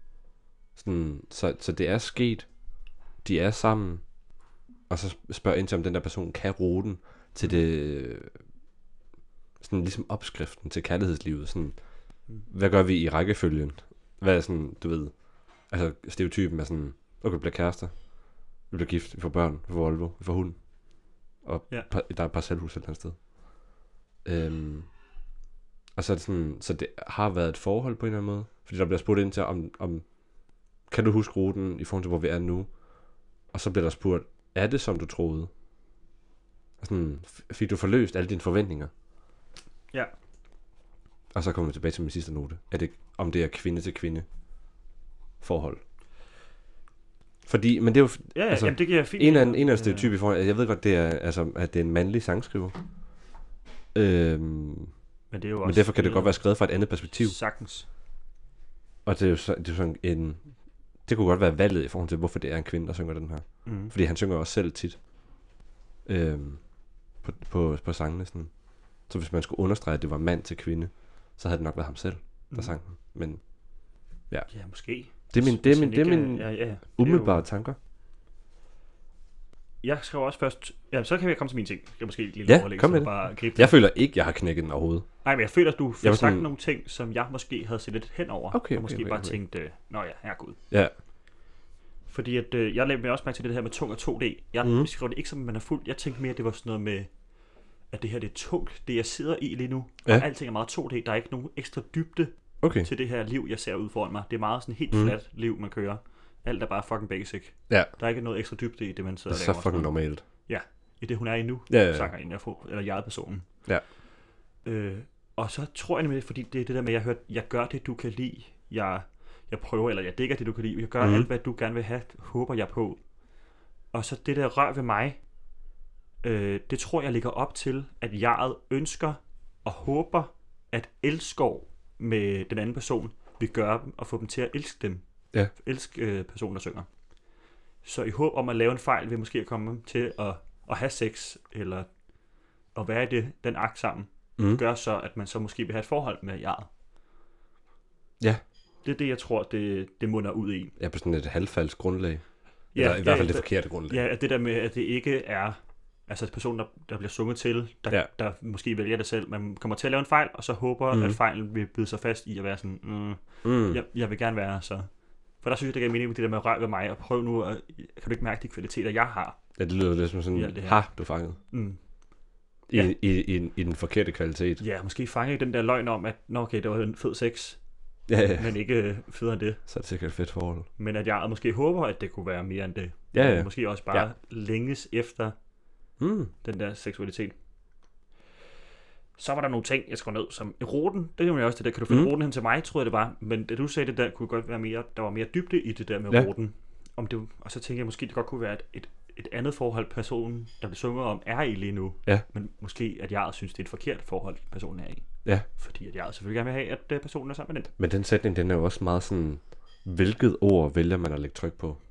Sådan, så, så det er sket, de er sammen, og så spørger ind til, om den der person kan ruten til det, øh, sådan ligesom opskriften til kærlighedslivet. Sådan, hvad gør vi i rækkefølgen? Hvad er sådan, du ved, altså stereotypen er sådan, okay, vi bliver kærester, vi bliver gift, vi får børn, vi får Volvo, vi får hund, og Ja. ja. der er et parcelhus et eller andet sted. Øhm, og så er det sådan, så det har været et forhold på en eller anden måde, fordi der bliver spurgt ind til, om, om kan du huske ruten i forhold til, hvor vi er nu? Og så bliver der spurgt, er det som du troede? Og sådan, f- fik du forløst alle dine forventninger? Ja. Og så kommer vi tilbage til min sidste note. Er det, om det er kvinde til kvinde forhold. Fordi, men det er jo f- Ja, ja altså, Altså, jamen, det giver fint. en eller anden, en eller anden Øh, stereotyp i forhold. Jeg ved godt, det er, altså, at det er en mandlig sangskriver. Øhm, Men, det er jo men også derfor kan det godt være skrevet fra et andet perspektiv. Sagtens. Og det er jo så, det er jo sådan en... Det kunne godt være valget i forhold til, hvorfor det er en kvinde, der synger den her. Mm. Fordi han synger også selv tit øhm, på, på, på sangene. Sådan. Så hvis man skulle understrege, at det var mand til kvinde, så havde det nok været ham selv, der Mhm. mm. sang den. Men Ja, måske. det er min, det er min, det er Sådan ikke, øh, min ja, ja, det er jo- umiddelbare tanker. Jeg skrev også først... Ja, så kan vi komme til mine ting. Jeg kan måske lige Ja, overlægge, kom så med du det. Bare gribe det. Jeg føler ikke, jeg har knækket den overhovedet. Nej, men jeg føler, at du fik Jeg var sagt sådan- nogle ting, som jeg måske havde set lidt hen over. Okay, okay, og måske okay, bare okay. tænkte, øh, nå ja, her gud. Ja, Fordi at, øh, jeg lagde mig også mærke til det her med tung og 2D. Jeg mm. Mhm. beskrev det ikke som, at man er fuld. Jeg tænkte mere, at det var sådan noget med, at det her det er tungt, det jeg sidder i lige nu. Ja. Ja. Og alting er meget 2D. Der er ikke nogen ekstra dybde okay. til det her liv, jeg ser ud foran mig. Det er meget sådan helt Mhm. flat liv, man kører. Alt er bare fucking basic. Ja. Der er ikke noget ekstra dybde i det, man Det sidder er og så laver. fucking normalt. I det, hun er i nu, Ja, ja, ja. ja. sanger jeg får, eller jeg er personen. Ja. Øh, og så tror jeg nemlig, fordi det er det der med, at jeg hørte, jeg gør det, du kan lide. Jeg, jeg prøver, eller jeg dækker det, du kan lide. Jeg gør mm. Mhm. alt, hvad du gerne vil have, håber jeg på. Og så det der rør ved mig, øh, det tror jeg ligger op til, at jeg ønsker og håber, at elskov med den anden person vil gøre dem og få dem til at elske dem. Ja. Elske øh, personen, der synger. Så i håb om at lave en fejl, vil måske at komme til at, at have sex, eller at være i det, den akt sammen, Mm. Mm-hmm. gør så, at man så måske vil have et forhold med jeget. Ja. Det er det, jeg tror, det, det munder ud i. Jeg er på sådan et halvfalsk grundlag. Ja, Eller i hvert fald det forkerte grundlag. Ja, at det der med, at det ikke er altså at personen, der, der bliver sunget til, der, ja. Ja. der måske vælger det selv. Man kommer til at lave en fejl, og så håber, mm. Mhm. at fejlen vil bide sig fast i at være sådan, mm, Mm. jeg, jeg vil gerne være så. For der synes jeg, det giver mening med det der med at røre ved mig, og prøv nu, at, kan du ikke mærke de kvaliteter, jeg har? Ja, det lyder lidt som sådan, Ja, ja, det her. ha, du er fanget. Mm. I, Ja. ja. i, i, i, i den forkerte kvalitet. Ja, måske fange den der løgn om, at nå okay, det var en fed sex, Ja, ja. men ikke øh, federe end det. Så er det sikkert et fedt forhold. Men at jeg måske håber, at det kunne være mere end det. Ja, Og ja. Måske også bare ja. længes efter Mm. den der seksualitet. Så var der nogle ting, jeg skrev ned, som roten, det gjorde jeg også det der, kan du finde Mm. mm. roten hen til mig, troede jeg det var, men da du sagde det der, kunne godt være mere, der var mere dybde i det der med Ja. ja. roten. Om det, og så tænker jeg måske, det godt kunne være et, et, et andet forhold, personen, der bliver sunget om, er i lige nu. Ja. Men måske, at jeg synes, det er et forkert forhold, personen er i. Ja. Fordi at jeg selvfølgelig gerne vil have, at øh, personen er sammen med den. Men den sætning, den er jo også meget sådan, hvilket ord vælger man at lægge tryk på?